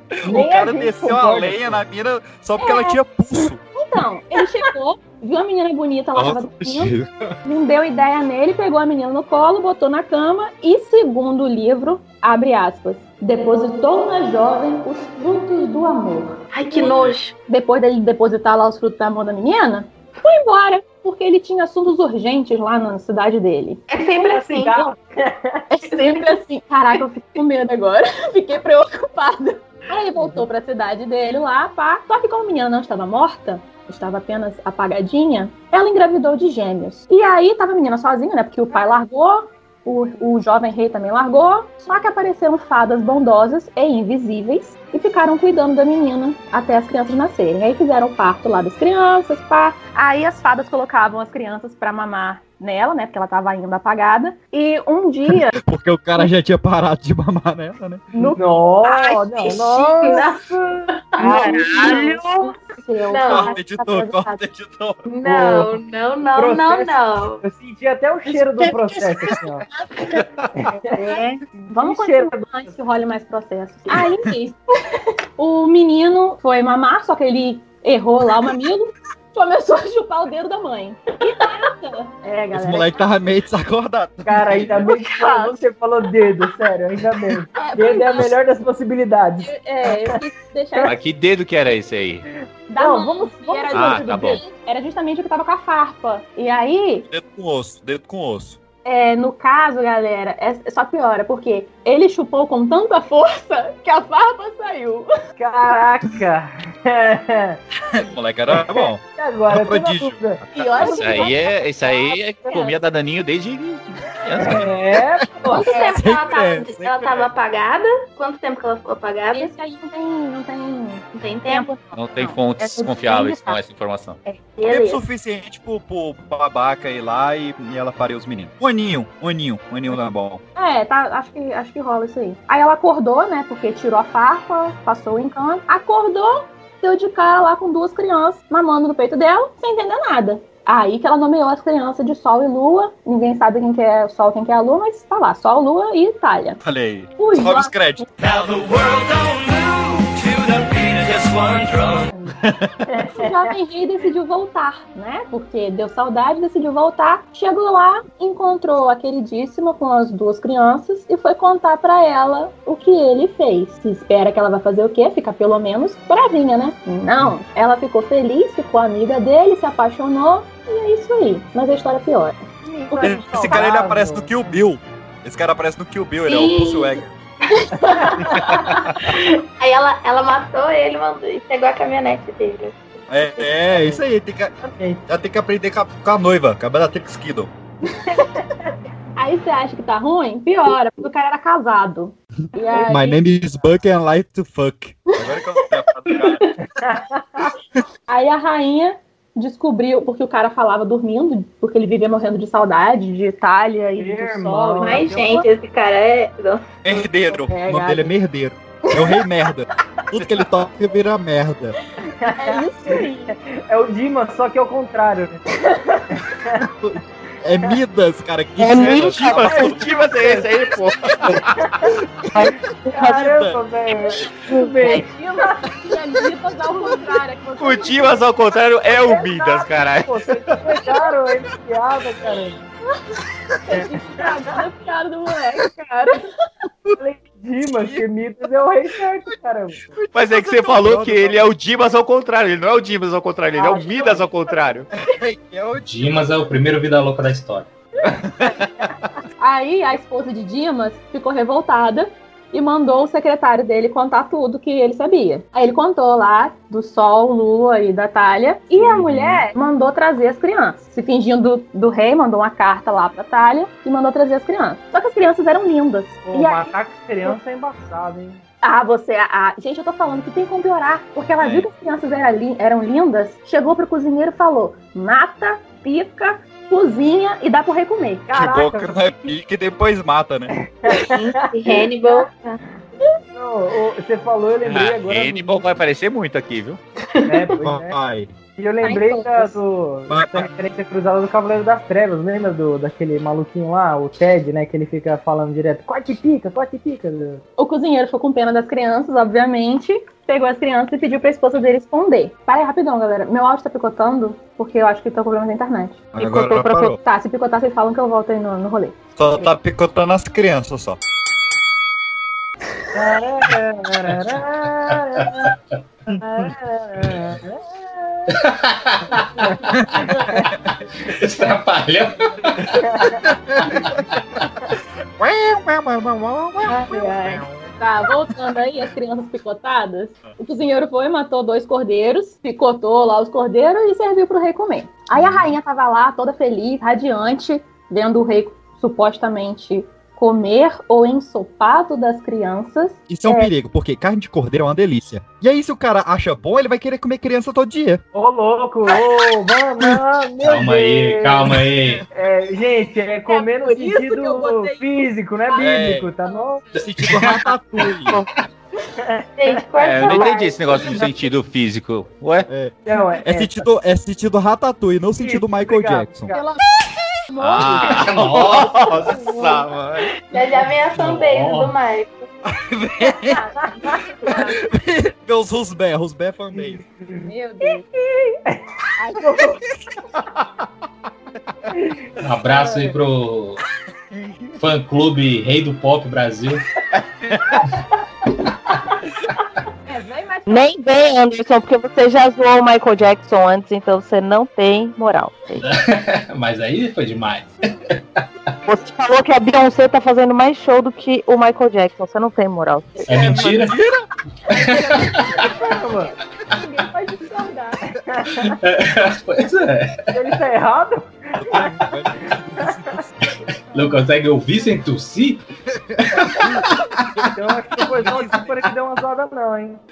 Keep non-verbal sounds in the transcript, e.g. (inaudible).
Nem O cara desceu a lenha na mina só porque ela tinha pulso. Então, ele chegou, viu a menina bonita, tava Nossa, dormindo, não deu ideia nele, pegou a menina no colo, botou na cama e, segundo o livro, abre aspas, depositou na jovem os frutos do amor. Ai, que nojo. Depois dele depositar lá os frutos da mão da menina, foi embora, porque ele tinha assuntos urgentes lá na cidade dele. É sempre assim. É sempre assim. Caraca, eu fico com medo agora. (laughs) Fiquei preocupada. Aí voltou pra cidade dele lá, pá. Só que como a menina não estava morta, estava apenas apagadinha, ela engravidou de gêmeos. E aí tava a menina sozinha, né? Porque o pai largou, o, o jovem rei também largou. Só que apareceram fadas bondosas e invisíveis e ficaram cuidando da menina até as crianças nascerem. Aí fizeram o parto lá das crianças, pá. Aí as fadas colocavam as crianças pra mamar nela, né? Porque ela tava ainda apagada. E um dia. (laughs) Porque o cara já tinha parado de mamar nela, né? No... Não, Ai, não, que nossa. Caralho. Não, Corta, editor, corta, editor. Não, não, não, não, Processo. não. Eu senti até o cheiro do processo, assim, ó. É. Vamos continuar antes que role mais processo. Aí, o menino foi mamar, só que ele errou lá o mamilo. Começou a chupar o dedo da mãe. E nessa. É, Esse galera. moleque tava meio desacordado. Cara, ainda bem que você falou dedo, sério, ainda bem. Dedo é a melhor das possibilidades. É, eu quis deixar Mas que dedo que era esse aí? da Não, mão. vamos- vamos era, Ah, justamente- tá bom. era justamente o que tava com a farpa. E aí, Dedo com osso, dedo com osso. É, no caso, galera, é só piora, porque ele chupou com tanta força que a farpa saiu. Caraca! O (laughs) moleque era bom. (laughs) E agora, uma Prodígio. Pior Isso aí é, isso aí é comida da Daninho desde É, pô. Quanto tempo que ela tava, é, ela tava é. apagada? Quanto tempo que ela ficou apagada? Esse aí não tem, não tem, não tem tempo. Não tem é fontes tudo confiáveis com essa informação. Tempo Beleza. suficiente pro, pro babaca ir lá e, e ela parir os meninos. Um aninho, um aninho, um aninho na bom. É, tá, acho que, acho que rola isso aí. Aí ela acordou, né? Porque tirou a farpa, passou o encanto. Acordou, deu de cara lá com duas crianças mamando no peito dela, sem entender nada. Aí que ela nomeou as crianças de Sol e Lua. Ninguém sabe quem que é o Sol e quem que é a Lua, mas tá lá, Sol, Lua e Itália. Olha aí. Ui, Sobe os créditos. (laughs) O jovem rei decidiu voltar, né? Porque deu saudade, decidiu voltar. Chegou lá, encontrou a queridíssima com as duas crianças e foi contar pra ela o que ele fez. Se espera que ela vai fazer o quê? Ficar pelo menos bravinha, né? Não. Ela ficou feliz, ficou amiga dele, se apaixonou e é isso aí. Mas a história piora. Esse cara ele aparece no Kill Bill. Esse cara aparece no Kill Bill, ele é o Sim. Bruce Wagner. (laughs) Aí ela, ela matou ele mandou, e pegou a caminhonete dele. É, é, isso aí. Tem que, ela tem que aprender com a, com a noiva, com a Bellatrix Kiddo. (laughs) Aí você acha que tá ruim? Piora, porque o cara era casado. E (laughs) aí... My name is Buck and I like to fuck. Agora que eu Aí a rainha descobriu, porque o cara falava dormindo, porque ele vivia morrendo de saudade de Itália e do sol. Mas, gente, esse cara é. Merdeiro. É, o nome dele é Merdeiro. É o rei merda. Tudo que ele toca vira merda. É isso aí. É o Dima, só que é o contrário. né? (laughs) É Midas, cara. Que É Midas? cara. Que Dimas é esse aí, pô? Caramba, velho. A Midas ao contrário. é Dimas, ao contrário, é o Midas, caralho. Vocês pegaram aí piada, caramba. Estragando a piada do moleque, cara. Falei Dimas, que Midas é o rei certo, caramba. Mas é que você falou que ele é o Dimas ao contrário. Ele não é o Dimas ao contrário, ele é o Midas ao contrário. Dimas é o primeiro vida louca da história. Aí a esposa de Dimas ficou revoltada e mandou o secretário dele contar tudo que ele sabia. Aí ele contou lá do Sol, Lua e da Talha. E a mulher mandou trazer as crianças. Se fingindo do, do rei, mandou uma carta lá pra Talha e mandou trazer as crianças. Só que as crianças eram lindas. Pô, e aí, matar com criança é embaçado, hein? ah, você. Ah, gente, eu tô falando que tem como piorar. Porque ela viu que as crianças eram lindas, chegou pro cozinheiro e falou: mata, pica, cozinha e dá pro rei comer. Caraca. que não é pique e depois mata, né? (laughs) Hannibal. Não, você falou, eu lembrei Ah, agora. Hannibal vai aparecer muito aqui, viu? É, pois é. Vai. E eu lembrei da, do, da referência cruzada do Cavaleiro das Trevas, lembra do, daquele maluquinho lá, o Ted, né? Que ele fica falando direto, corte e pica, corte e pica. O cozinheiro ficou com pena das crianças, obviamente. Pegou as crianças e pediu pra esposa dele esconder. Para aí rapidão, galera. Meu áudio tá picotando, porque eu acho que tá com problema na internet. Agora Picotou pra- parou. Tá, se picotar, vocês falam que eu volto aí no, no rolê. Só tá picotando as crianças só. (laughs) Atrapalha. (laughs) Tá, voltando aí, as crianças picotadas. O cozinheiro foi, matou dois cordeiros, picotou lá os cordeiros e serviu pro rei comer. Aí a rainha tava lá, toda feliz, radiante, vendo o rei supostamente comer o ensopado das crianças. Isso é um perigo, porque carne de cordeiro é uma delícia. E aí, se o cara acha bom, ele vai querer comer criança todo dia. Ô, louco, ô, meu Calma aí, Deus. calma aí. É, gente, é comer no que eu sentido físico, não é bíblico, tá bom? No sentido ratatouille. Gente, É, eu não entendi esse negócio de sentido físico. Ué? É, Não, é, é sentido, é sentido ratatouille, não sentido Michael obrigado, Jackson. obrigado. Ah, nossa, mano. Já já vem a fanbase do Marco. Meus Rusbé, Rusbé fanbase. Meu Deus. Um abraço aí pro fã clube Rei do Pop Brasil. (laughs) É, Nem vem, Anderson, porque você já zoou o Michael Jackson antes, então você não tem moral. (laughs) Mas aí foi demais. (laughs) Você falou que a Beyoncé tá fazendo mais show do que o Michael Jackson. Você não tem moral. É mentira? ninguém pode discordar. pois é. Ele tá errado? (laughs) Não consegue ouvir sem tossir? Então acho que depois não desculpa que deu uma zoada, não, hein?